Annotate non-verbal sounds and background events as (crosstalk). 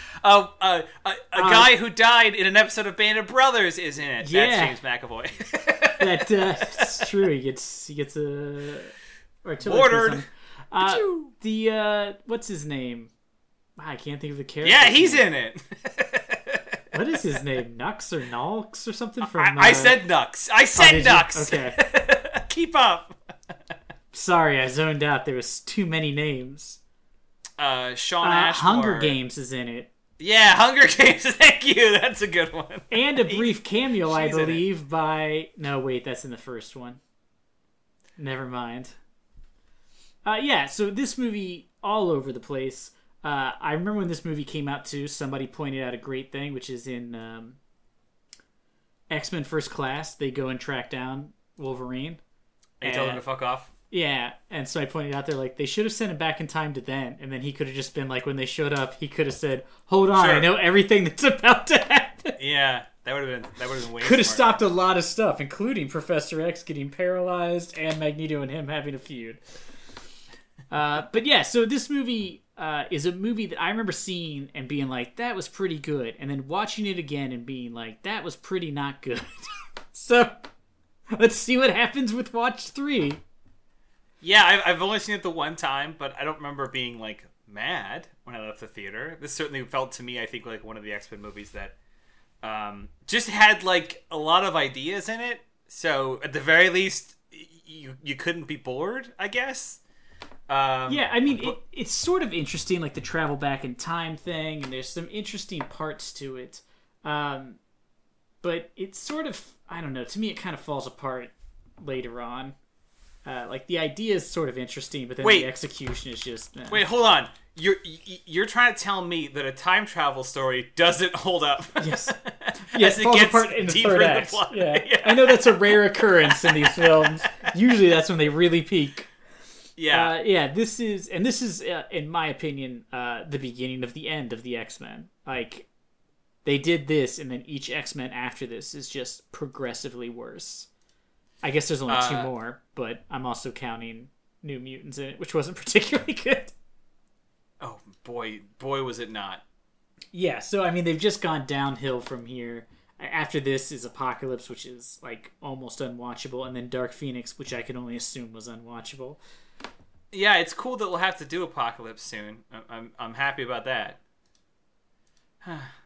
uh, uh, a, a guy who died in an episode of Band of Brothers is in it. Yeah. That's James McAvoy. (laughs) that uh, it's (laughs) true. He gets he gets a Ordered. (laughs) Uh, the uh, what's his name? I can't think of the character. yeah, he's in it. What is his name? Nux or Nalx or something I, from? I uh, said Nux. I said did you? Nux. Okay. Keep up. Sorry, I zoned out. There was too many names. Uh, Shawn Uh, Ashmore. Hunger Games is in it. Yeah, Hunger Games. (laughs) Thank you. That's a good one. and a brief cameo, I she's believe, by no, wait, that's in the first one. Never mind. Uh, yeah, so this movie all over the place. Uh, I remember when this movie came out too. Somebody pointed out a great thing, which is in um, X Men First Class. They go and track down Wolverine. Are you telling Uh, him to fuck off? Yeah, and so I pointed out there like they should have sent him back in time to then, and then he could have just been like when they showed up, he could have said, "Hold on, I know everything that's about to happen." Yeah, that would have been that would have been way could have stopped a lot of stuff, including Professor X getting paralyzed and Magneto and him having a feud. Uh, but yeah, so this movie uh, is a movie that I remember seeing and being like, "That was pretty good," and then watching it again and being like, "That was pretty not good." (laughs) so let's see what happens with Watch Three. Yeah, I've, I've only seen it the one time, but I don't remember being like mad when I left the theater. This certainly felt to me, I think, like one of the X Men movies that um, just had like a lot of ideas in it. So at the very least, you you couldn't be bored, I guess. Um, Yeah, I mean, it, it's sort of interesting, like the travel back in time thing, and there's some interesting parts to it. Um, but it's sort of, I don't know, to me, it kind of falls apart later on. Uh, like the idea is sort of interesting, but then Wait. the execution is just. eh. Wait, hold on. You're you're trying to tell me that a time travel story doesn't hold up? Yes. (laughs) Yes, it it falls gets apart in the third in the act. Yeah. (laughs) Yeah. I know that's a rare occurrence in these films. Usually, that's when they really peak. yeah. Uh, yeah, this is, and this is, uh, in my opinion, uh, the beginning of the end of the X Men. Like, they did this, and then each X Men after this is just progressively worse. I guess there's only two Uh, more, but I'm also counting New Mutants in it, which wasn't (laughs) particularly good. oh boy, boy, was it not. Yeah, so I mean, they've just gone downhill from here. after this is Apocalypse, which is like almost unwatchable, and then Dark Phoenix, which I can only assume was unwatchable. Yeah, it's cool that we'll have to do Apocalypse soon. I'm I'm, I'm happy about that. (sighs) (sighs)